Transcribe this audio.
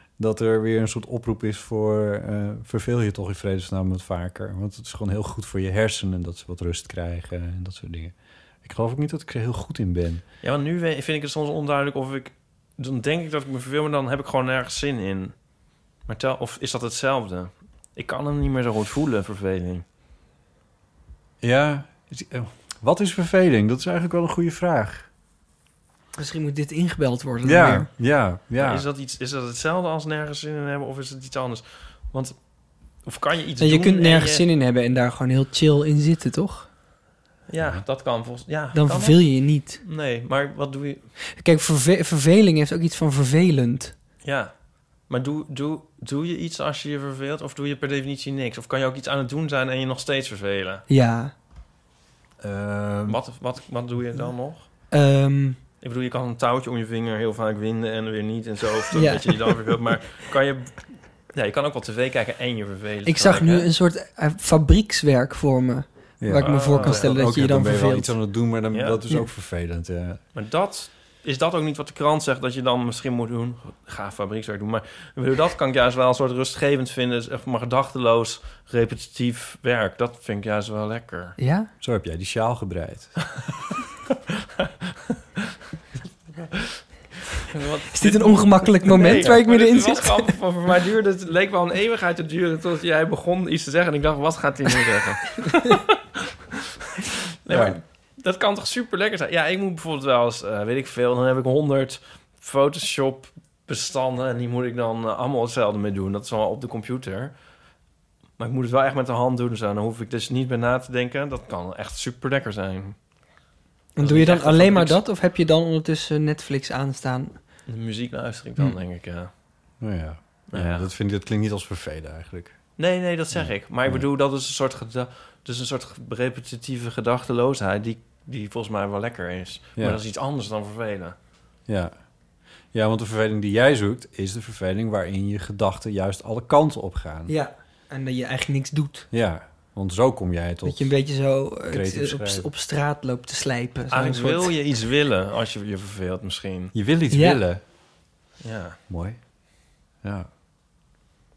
Dat er weer een soort oproep is voor... eh, verveel je toch in vredesnaam wat vaker. Want het is gewoon heel goed voor je hersenen... dat ze wat rust krijgen en dat soort dingen. Ik geloof ook niet dat ik er heel goed in ben. Ja, want nu we- vind ik het soms onduidelijk of ik... Dan denk ik dat ik me verveel, maar dan heb ik gewoon nergens zin in. Maar tel, of is dat hetzelfde? Ik kan hem niet meer zo goed voelen, verveling. Ja, is- eh, wat is verveling? Dat is eigenlijk wel een goede vraag. Misschien moet dit ingebeld worden. dan Ja, weer. ja, ja. Maar Is, dat iets, is dat hetzelfde als nergens zin in hebben of is het iets anders? Want, of kan je iets En je doen kunt nergens je- zin in hebben en daar gewoon heel chill in zitten, toch? Ja, dat kan volgens... Ja, Dan kan verveel dat? je je niet. Nee, maar wat doe je... Kijk, verve- verveling heeft ook iets van vervelend. Ja, maar doe, doe, doe je iets als je je verveelt of doe je per definitie niks? Of kan je ook iets aan het doen zijn en je nog steeds vervelen? Ja. Wat, wat, wat doe je dan nog? Ehm, Ik bedoel, je kan een touwtje om je vinger heel vaak winden en weer niet en zo. Of Ja. dat je die dan verveelt. Maar kan je... Ja, je kan ook wel tv kijken en je vervelen. ik zag tegelijk, nu hè? een soort eh, fabriekswerk voor me. Waar ik me voor Ah, kan stellen dat je je dan Ah, ben je wel verveelt. iets aan het doen, maar dan, Ja. dat is Ja. ook vervelend. Ja. Maar dat, is dat ook niet wat de krant zegt dat je dan misschien moet doen? Ga fabriekswerk doen. Maar ik bedoel, dat kan ik juist wel een soort rustgevend vinden. Dus echt maar gedachteloos, repetitief werk. Dat vind ik juist wel lekker. Ja? Zo heb jij die sjaal gebreid. Want- Is dit een ongemakkelijk moment waar ik maar middenin dit was zit? grappig, want Voor mij duurde het, leek wel een eeuwigheid te duren tot jij begon iets te zeggen. En ik dacht, wat gaat hij nu zeggen? nee, Ja. maar dat kan toch super lekker zijn? Ja, ik moet bijvoorbeeld wel eens, eh, weet ik veel, dan heb ik 100 Photoshop bestanden. En die moet ik dan eh, allemaal hetzelfde mee doen. Dat is allemaal op de computer. Maar ik moet het wel echt met de hand doen. Dus dan hoef ik dus niet meer na te denken. Dat kan echt super lekker zijn. En doe je dan echt een alleen maar fabrieks- dat? Of heb je dan ondertussen Netflix aanstaan? De muziek luister ik dan, Hm. denk ik, ja. Nou ja. Ja, dat, vind ik, dat klinkt niet als vervelen eigenlijk. Nee, nee, dat zeg ik. Maar ik Nee. bedoel, dat is een soort, geda- dus een soort ge- repetitieve gedachteloosheid... Die, die volgens mij wel lekker is. Ja. Maar dat is iets anders dan vervelen. Ja. ja, want de verveling die jij zoekt... is de verveling waarin je gedachten juist alle kanten op gaan. Ja, en dat je eigenlijk niks doet. Ja, want zo kom jij tot... Dat je een beetje zo eh, creatief het, eh, op, schrijven. op straat loopt te slijpen. Zo'n Eigenlijk soort- Ah, wil je iets willen als je je verveelt misschien. Je wil iets Ja. willen. Ja. Mooi. Ja.